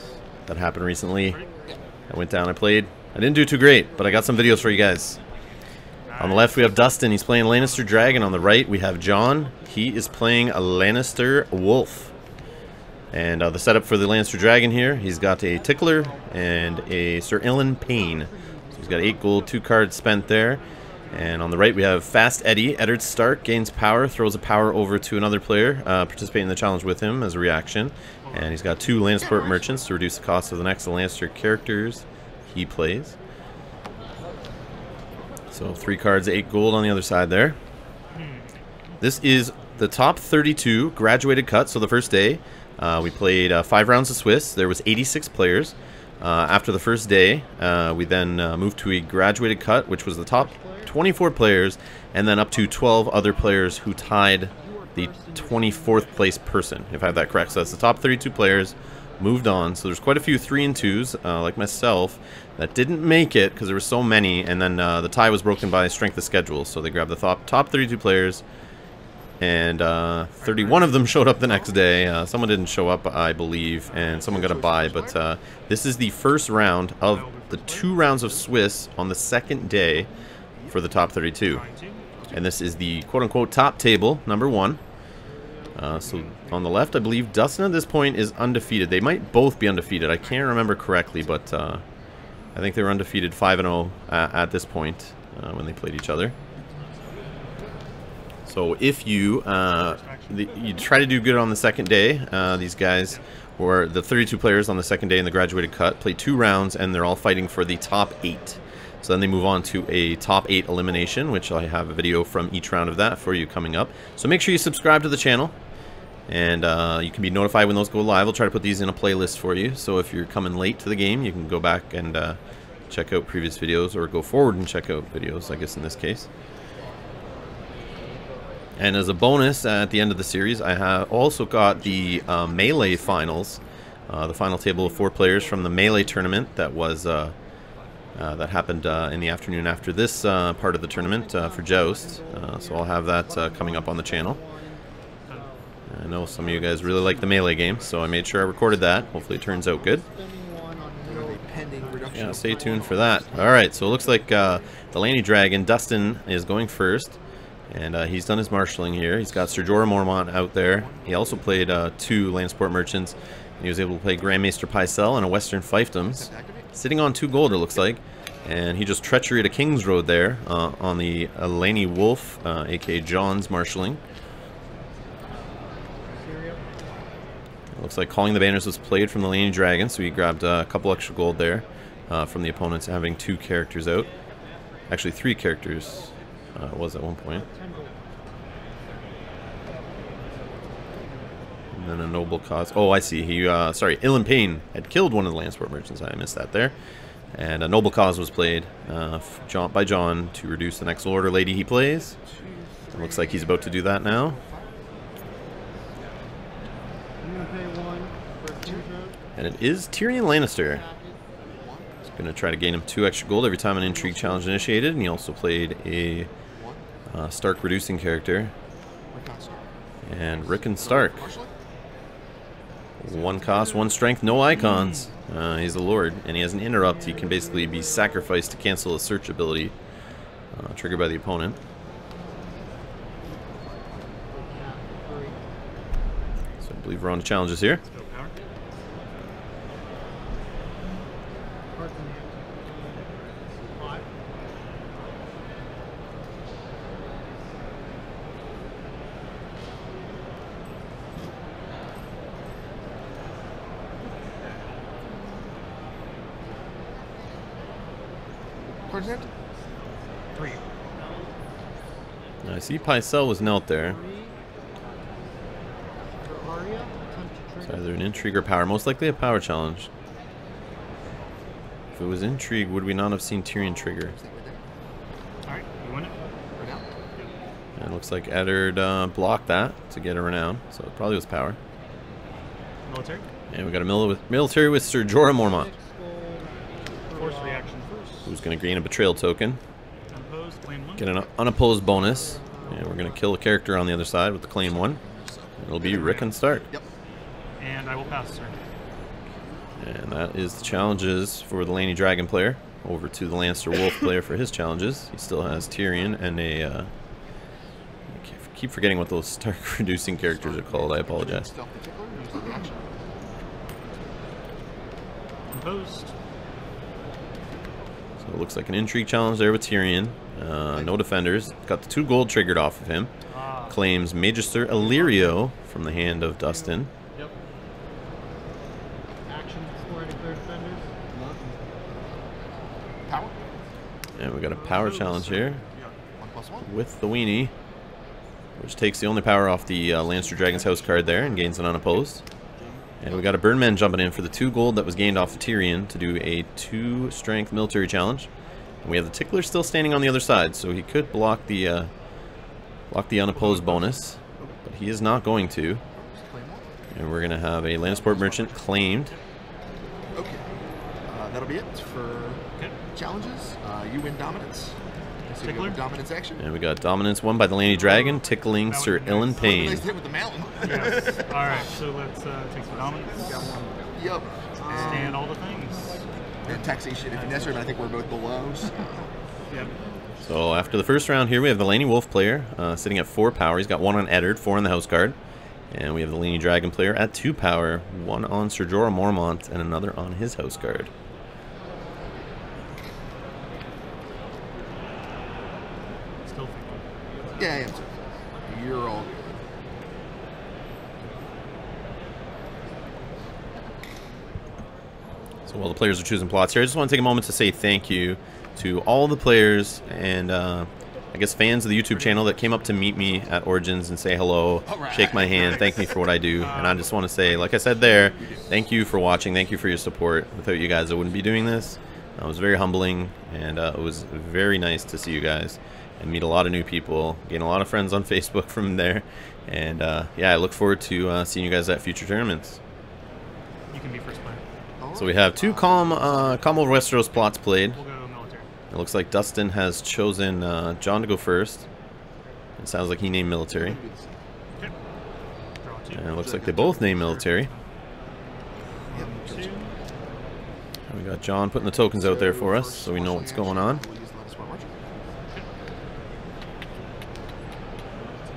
That happened recently. I went down, I played. I didn't do too great, but I got some videos for you guys. On the left we have Dustan, he's playing Lannister Dragon. On the right we have Jon, he is playing a Lannister Wolf. And uh, the setup for the Lannister Dragon here, he's got a Tickler and a Sir Ilyn Payne. So he's got 8 gold, 2 cards spent there. And on the right we have Fast Eddie. Eddard Stark gains power, throws a power over to another player, uh, participating in the challenge with him as a reaction. And he's got two Lannisport merchants to reduce the cost of the next Lannister characters he plays. So three cards, eight gold on the other side there. This is the top 32 graduated cut, so the first day. Uh, we played uh, five rounds of Swiss. There was 86 players. Uh, after the first day, uh, we then uh, moved to a graduated cut, which was the top 24 players, and then up to 12 other players who tied the 24th place person, if I have that correct. So that's the top 32 players moved on. So there's quite a few three and twos, uh, like myself, that didn't make it because there were so many, and then uh, the tie was broken by strength of schedule. So they grabbed the top top 32 players, and uh, 31 of them showed up the next day. Uh, someone didn't show up, I believe, and someone got a bye. But uh, this is the first round of the two rounds of Swiss on the second day for the top 32. And this is the quote-unquote top table, number one. Uh, so on the left, I believe Dustan at this point is undefeated. They might both be undefeated. I can't remember correctly, but uh, I think they were undefeated 5-0 at, at this point uh, when they played each other. So if you uh, the, you try to do good on the second day, uh, these guys or the 32 players on the second day in the graduated cut play two rounds, and they're all fighting for the top eight. So then they move on to a top eight elimination, which I have a video from each round of that for you coming up. So make sure you subscribe to the channel, and uh, you can be notified when those go live. I'll try to put these in a playlist for you. So if you're coming late to the game, you can go back and uh, check out previous videos, or go forward and check out videos, I guess in this case. And as a bonus at the end of the series, I have also got the uh, Melee Finals, uh, the final table of four players from the Melee tournament that was uh, uh that happened uh, in the afternoon after this uh, part of the tournament for Joust. so I'll have that coming up on the channel. I know some of you guys really like the Melee game, so I made sure I recorded that. Hopefully it turns out good. Yeah, stay tuned for that. Alright, so it looks like the Lanny Dragon, Dustan, is going first. And uh, he's done his marshalling here. He's got Sir Jorah Mormont out there. He also played uh, two Lannisport merchants. He was able to play Grandmaster Pycelle and a Western Fiefdoms. Sitting on two gold, it looks like. And he just treachery to King's Road there uh, on the Elaney Wolf, aka uh, Jon's marshalling. Looks like Calling the Banners was played from the Laney Dragon, so he grabbed uh, a couple extra gold there uh, from the opponents having two characters out. Actually, three characters uh, was at one point. And then a noble cause. Oh, I see. He, uh, sorry, Ilyn Payne had killed one of the Lannisport merchants. I missed that there. And a noble cause was played uh, Jon, by Jon to reduce the next order Lady he plays. It looks like he's about to do that now. And it is Tyrion Lannister. He's going to try to gain him two extra gold every time an intrigue challenge initiated. And he also played a uh, Stark reducing character. And Rickon Stark. One cost, one strength, no icons. Uh, he's a lord, and he has an interrupt. He can basically be sacrificed to cancel a search ability uh, triggered by the opponent. So I believe we're on to challenges here. Three. I see Pycelle was knelt there. It's either an intrigue or power. Most likely a power challenge. If it was intrigue, would we not have seen Tyrion trigger? Alright, you want it? And it looks like Eddard uh, blocked that to get a renown, so it probably was power. Military. And we got a mil with, military with Sir Jorah Mormont, Force reaction first. who's going to gain a betrayal token, Unopposed. Claim one. get an unopposed bonus, and we're going to kill a character on the other side with the claim one. It'll be Rickon Stark. Yep. And I will pass, sir. And that is the challenges for the Laney Dragon player. Over to the Lancer Wolf player for his challenges. He still has Tyrion and a. Uh, I keep- forgetting what those Stark reducing characters are called. I apologize. Stealth particular, use the reaction. Unopposed. So it looks like an intrigue challenge there with Tyrion. Uh, no defenders. Got the two gold triggered off of him. Claims Magister Illyrio from the hand of Dustan. Yep. Actions before I declare defenders. Power. And we got a power challenge here One plus one. with the weenie. Which takes the only power off the uh, Lancer Dragon's House card there and gains an unopposed. And we got a Burnman jumping in for the two gold that was gained off of Tyrion to do a two strength military challenge. And we have the Tickler still standing on the other side, so he could block the uh, block the unopposed bonus, but he is not going to. And we're gonna have a Lannisport merchant claimed. Okay. Uh, that'll be it for Okay. challenges. Uh, you win dominance. So Tickler? dominance action. And we got dominance won by the Laney Dragon, tickling That Sir would've been Ilyn nice. Oh, Payne. nice hit with the mountain. Yes. All right. So let's uh, take some dominance. Yep. Stand all the things. And taxation if necessary, but I think we're both below. So. Yep. So after the first round here, we have the Laney Wolf player uh, sitting at four power. He's got one on Eddard, four on the house card. And we have the Laney Dragon player at two power, one on Sir Jorah Mormont and another on his house card. Still thinking. Yeah, I am. Sir. You're all good. So while the players are choosing plots here, I just want to take a moment to say thank you to all the players and uh, I guess fans of the YouTube channel that came up to meet me at Origins and say hello, right. shake my hand, thank me for what I do. And I just want to say, like I said there, thank you for watching, thank you for your support. Without you guys, I wouldn't be doing this. Uh, it was very humbling and uh, it was very nice to see you guys and meet a lot of new people, gain a lot of friends on Facebook from there. And uh, yeah, I look forward to uh, seeing you guys at future tournaments. You can be first So we have two calm, uh, calm over Westeros plots played. It looks like Dustan has chosen uh, Jon to go first. It sounds like he named military. And it looks like they both named military. And we got Jon putting the tokens out there for us, so we know what's going on. We'll use the lattice one margin.